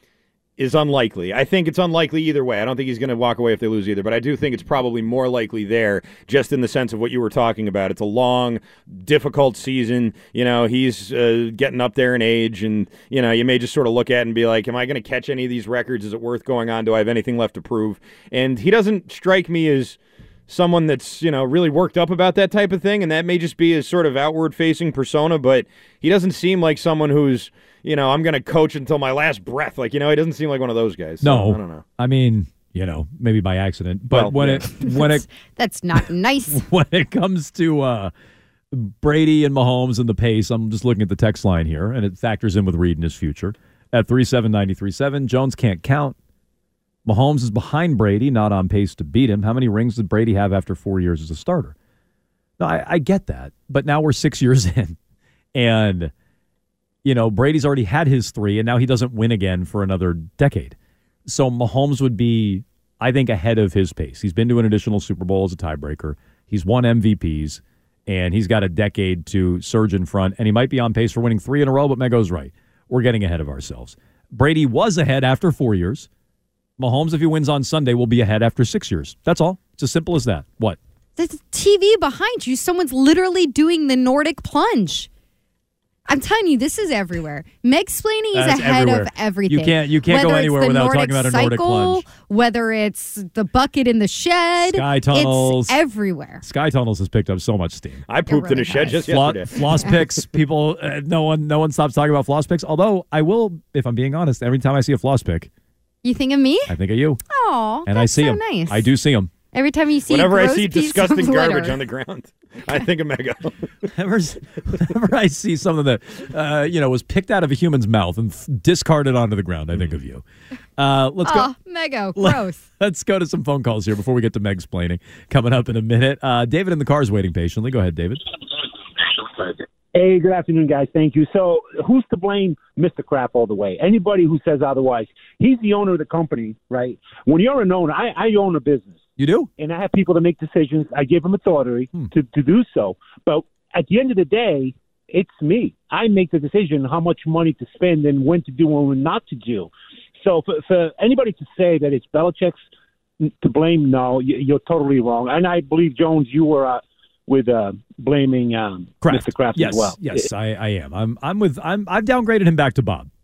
is unlikely. I think it's unlikely either way. I don't think he's going to walk away if they lose either, but I do think it's probably more likely there, just in the sense of what you were talking about. It's a long, difficult season. You know, he's uh, getting up there in age, and, you know, you may just sort of look at it and be like, am I going to catch any of these records? Is it worth going on? Do I have anything left to prove? And he doesn't strike me as someone that's you know really worked up about that type of thing and that may just be his sort of outward facing persona but he doesn't seem like someone who's you know i'm going to coach until my last breath like you know he doesn't seem like one of those guys So, No, i don't know I mean, you know, maybe by accident, but Well, when yeah. it when it That's not nice. when it comes to uh, Brady and Mahomes and the pace, I'm just looking at the text line here, and it factors in with Reed and his future at three seven ninety three seven. Jones can't count. Mahomes is behind Brady, not on pace to beat him. How many rings did Brady have after four years as a starter? No, I, I get that, but now we're six years in, and you know Brady's already had his three, and now he doesn't win again for another decade. So Mahomes would be, I think, ahead of his pace. He's been to an additional Super Bowl as a tiebreaker. He's won MVPs, and he's got a decade to surge in front, and he might be on pace for winning three in a row. But Mego's right; we're getting ahead of ourselves. Brady was ahead after four years. Mahomes, if he wins on Sunday, will be ahead after six years. That's all. It's as simple as that. What? There's a TV behind you. Someone's literally doing the Nordic plunge. I'm telling you, this is everywhere. Meg Slaney is That's ahead everywhere. of everything. You can't- you can't go Whether it's anywhere the without talking Nordic about a Nordic cycle, plunge. Whether it's the bucket in the shed, Sky tunnels. it's everywhere. Sky Tunnels has picked up so much steam. I pooped in a shed just Flo- yesterday. Floss picks, people. Uh, no one, no one stops talking about floss picks. Although I will, if I'm being honest, every time I see a floss pick, You think of me? I think of you, Oh, and I see so them. nice. I do see them. Every time you see Whenever I gross see piece of disgusting garbage litter. on the ground, I think of Mega. whenever, whenever I see something that uh, you know was picked out of a human's mouth and th- discarded onto the ground, I think of you. Uh, let's Aw, go. Mego, Let- gross. Let's go to some phone calls here before we get to Meg's planning coming up in a minute. Uh, David in the car is waiting patiently. Go ahead, David. Hey, good afternoon, guys. Thank you. So, who's to blame Mr. Crap all the way? Anybody who says otherwise, he's the owner of the company, right? When you're an owner, I, I own a business. You do? Hmm. And I have people to make decisions. I give them authority to, to do so. But at the end of the day, it's me. I make the decision how much money to spend and when to do and when not to do. So, for, for anybody to say that it's Belichick's to blame, no, you- you're totally wrong. And I believe, Jones, you were uh, with uh, blaming um, Mr. Kraft yes, as well. Yes, I, I am. I'm I'm with I'm I've downgraded him back to Bob.